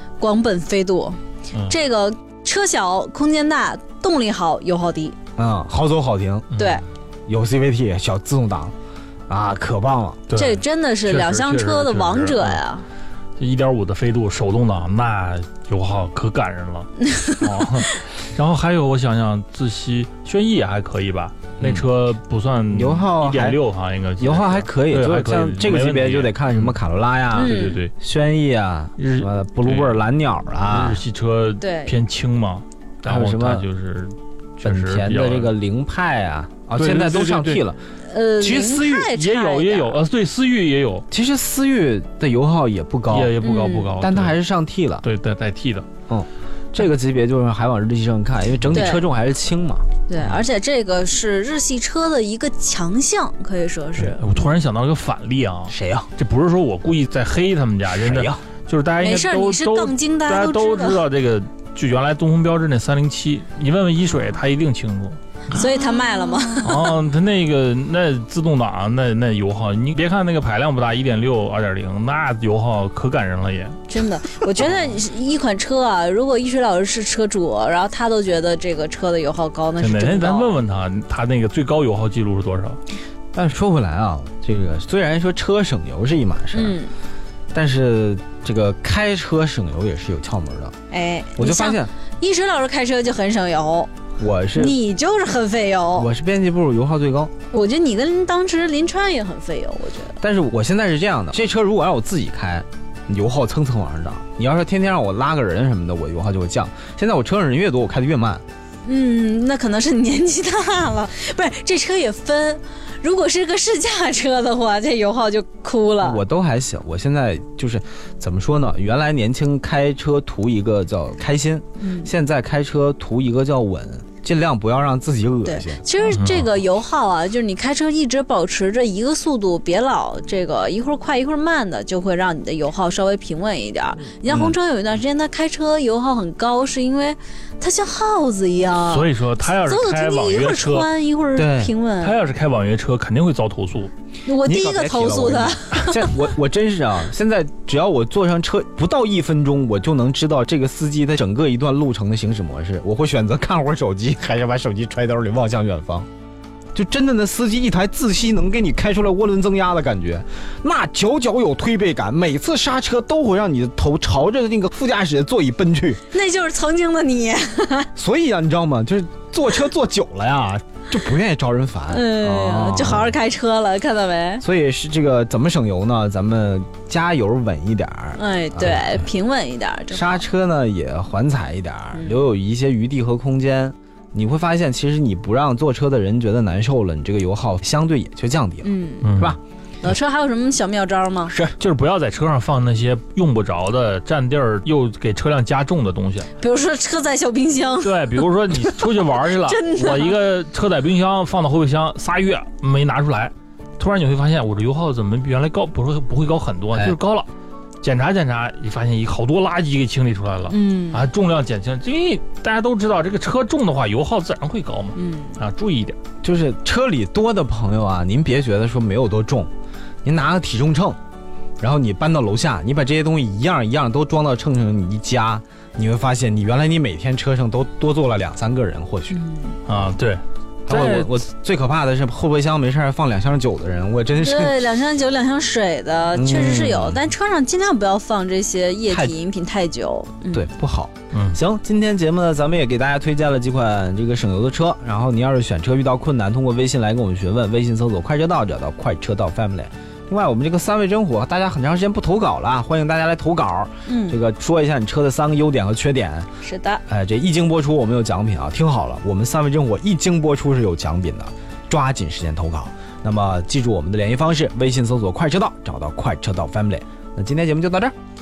广本飞度，嗯这个车小，空间大，动力好，油耗低，嗯，好走好停，嗯对，有 CVT 小自动挡，啊，可棒了！对这真的是确实两厢车的王者呀！一点五的飞度手动挡，那油耗可感人了。哦，然后还有我想想，自吸轩逸也还可以吧，那车不算油耗嗯一点还六，好像应该油耗还可以，对就还是可以像这个级别就得看什么卡罗拉呀、嗯对对对，轩逸啊、日什么 Bluebird 蓝鸟啊日、系车对嗯偏轻嘛，然还有后什它么就是确本实田比较的这个凌派啊，啊，对现在都对对上对 T 了。呃，其实思域凌派也差有一也点有，呃，对，思域也有，其实思域的油耗也不高，也也不高嗯不高，但它对还是上 T 了。对代代替的，这个级别就是还往日系上看，因为整体对车重还是轻嘛。对，而且这个是日系车的一个强项，可以说是哎。我突然想到一个反例啊，谁呀？这不是说我故意在黑他们家，真谁的呀？就是大家应没事该儿，都你是都杠精，大大家家都都知道，道这个，就原来东风标致那三零七，你问问一水，他一定清 楚。所以他卖了吗？ 哦，他那个那自动挡啊那那油耗，你别看那个排量不大，一点六、二点零，那油耗可感人了也。真的，我觉得一款车啊，如果一水老师是车主，然后他都觉得这个车的油耗高，那是真的，那真高。咱问问他，他那个最高油耗记录是多少？但是说回来啊，这个虽然说车省油是一码事儿，嗯，但是这个开车省油也是有窍门的。哎，我就发你现像一水老师开车就很省油，我是你就是很费油。我是编辑部油耗最高，我觉得你跟当时林川也很费油，我觉得。但是我现在是这样的，这车如果让我自己开，油耗蹭蹭往上涨。你要是天天让我拉个人什么的，我油耗就会降。现在我车上人越多，我开的越慢。嗯，那可能是你年纪大了， 不是这车也分。如果是个试驾车的话，这油耗就哭了。我都还行，我现在就是怎么说呢？原来年轻开车图一个叫开心，嗯，现在开车图一个叫稳，尽量不要让自己恶对心。，其实这个油耗啊，就是你开车一直保持着一个速度，别老这个一会儿快一会儿慢的，就会让你嗯的油耗稍微平稳一点儿。你像红城有一段时间他开车油耗很高，是因为它像耗子一样，嗯所以说他要是走走开停网停，一会约儿车，穿一会儿对平他稳。要是开网约车肯定会遭投诉。我第一个你可别提了投诉他，这我我真是啊！现在只要我坐上车不到一分钟，我就能知道这个司机他整个一段路程的行驶模式。我会选择看会儿手机，还是把手机揣兜里望向远方。就真的那司机一台自吸能给你开出来涡轮增压的感觉，那久久有推背感，每次刹车都会让你的头朝着那个副驾驶座椅奔去。 那就是曾经 的你。所以啊，你知道吗？就是坐车坐久了 呀，就不愿意招人烦。哎呀啊，就好好开车了，看到没？所以是这个怎么省油呢？咱们加油稳一点儿，哎，对，平稳一点儿，真好刹车呢也缓踩一点儿，嗯留有一些余地和空间。你会发现，其实你不让坐车的人觉得难受了，你这个油耗相对也就降低了。嗯，嗯是吧？老车还有什么小妙招吗？是，就是不要在车上放那些用不着的、占地儿又给车辆加重的东西。比如说车载小冰 箱，对，比如说你出去玩儿去了真，的我一个车载冰箱放到后备箱仨月没拿出来，突然你会发现我这油耗怎么比原来高？不是不会高很多，哎就是高了。检查检查，你发现一好多垃圾给清理出来了。嗯啊，重量减轻，因为大家都知道，这个车重的话，油耗自然会高嘛。嗯，啊，注意一点，就是车里多的朋友啊，您别觉得说没有多重，您拿个体重秤，然后你搬到楼下，你把这些东西一样一样都装到秤上，你一加，你会发现你原来你每天车上都多坐了两三个人，或许。啊，对，我在我我最可怕的是后备箱没事儿放两箱酒的人，我真是嗯 对，两箱酒、两箱水的，确实是有，嗯但车上尽量不要放这些液太体饮品太久。嗯对，不好。嗯行，今天节目呢，咱们也给大家推荐了几款这个省油的车。然后您要是选车遇到困难，通过微信来跟我们询问，微信搜索“快车道”找到“快车道 Family”。另外，我们这个三味真火，大家很长时间不投稿了，欢迎大家来投稿。这嗯，个说一下你车的三个优点和缺点。是的，哎，这一经播出我们有奖品啊！听好了，我们三味真火一经播出是有奖品的，抓紧时间投稿。那么记住我们的联系方式，微信搜索“快车道”，找到“快车道 Family”。那今天节目就到这儿。